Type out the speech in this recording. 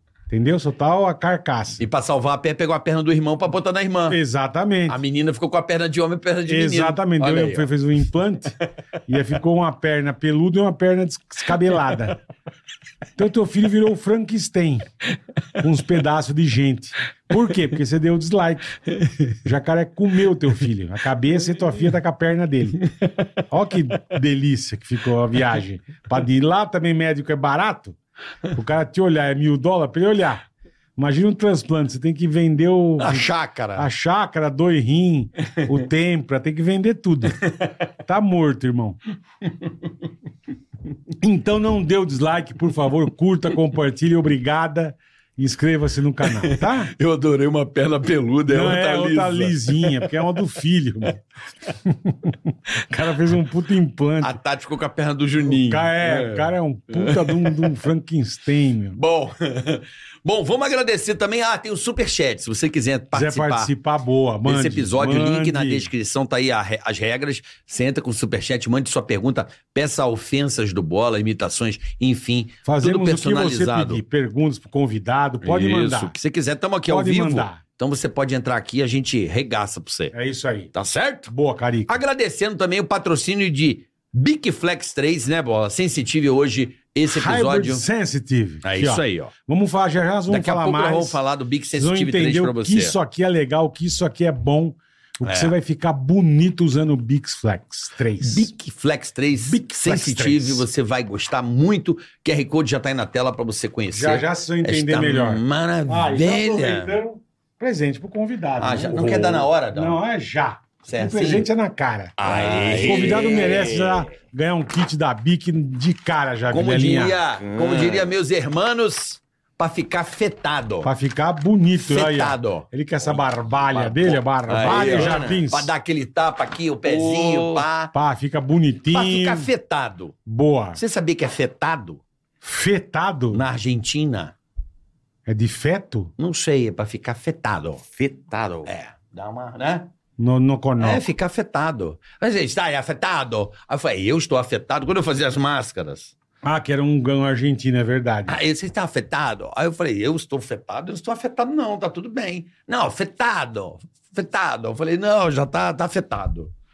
Entendeu? Só tá a carcaça. E pra salvar a perna, pegou a perna do irmão pra botar na irmã. Exatamente. A menina ficou com a perna de homem e a perna de menino. Exatamente. Olha Deu- aí, ó. fe- fez um implante e aí ficou uma perna peluda e uma perna des- descabelada. Então teu filho virou o Frankenstein, com uns pedaços de gente. Por quê? Porque você deu dislike. O jacaré comeu teu filho, a cabeça e tua filha tá com a perna dele. Olha que delícia que ficou a viagem. Para ir lá também médico é barato. O cara te olhar é mil dólares para ele olhar. Imagina um transplante, você tem que vender o A chácara. a chácara, dois rim, o tempra, tem que vender tudo. Tá morto, irmão. Então não dê o dislike, por favor, curta, compartilhe, obrigada. e Inscreva-se no canal, tá? Eu adorei uma perna peluda, não é outra lisinha, porque é uma do filho. irmão. O cara fez um puta implante. A Tati ficou com a perna do O Juninho. cara é, o cara é um puta de um, de um Frankenstein, meu. Bom, bom, vamos agradecer também. Ah, tem o Superchat, se você quiser Quiser participar. participar, boa. Mande, Desse episódio, o link na mande. descrição, tá aí a re- as regras. Você entra com o superchat, mande sua pergunta, peça ofensas do bola, imitações, enfim, tudo Fazemos o que você personalizado. pedir. Perguntas pro convidado, pode Isso, mandar. o que você quiser, estamos aqui Pode ao vivo. mandar. Então você pode entrar aqui e a gente regaça pra você. É isso aí. Tá certo? Boa, Carica. Agradecendo também o patrocínio de Big Flex 3, né, bola? Sensitivo hoje, esse episódio. Hybrid Sensitive. É Aqui, ó. isso aí, ó. Vamos falar já, já nós vamos Daqui a falar pouco mais. eu vou falar do Big Vocês vão Sensitive 3 entender pra o você. que isso aqui é legal, o que isso aqui é bom, o que É. você vai ficar bonito usando o Bix Flex 3. Bic Flex 3 Bic Flex Sensitive, 3. você vai gostar muito. QR Code já tá aí na tela pra você conhecer. já já vocês vão entender Esta melhor. Ah, e já Maravilha. aproveitando, presente pro convidado. Ah, né? já- não Boa. quer dar na hora, não? Não, é já. Você é o assim? presente é na cara. Aê. Ah, O convidado merece já ganhar um kit da Bic de cara já, como Vilelinha. diria, como diria meus irmãos, pra ficar fetado. Pra ficar bonito. olha aí, ó. Fetado. Ele quer essa barbalha dele, a Aí, barbalha ó. É Jardins. Pra dar aquele tapa aqui, o pezinho, Oh. pá. Pá, fica Pra bonitinho. ficar fetado. Boa. Você sabia que é fetado Fetado? na Argentina? É de feto? Não sei, é pra ficar fetado. Fetado. É, dá uma, né? No, no conó. É, ficar afetado. Mas ele está aí afetado. Aí eu falei, eu estou afetado. Quando eu fazia as máscaras, Ah, que era um gão argentino, é verdade. aí você está afetado. Aí eu falei, eu estou afetado? Eu não estou afetado não, tá tudo bem. Não, afetado, afetado. Eu falei, não, já tá, tá afetado.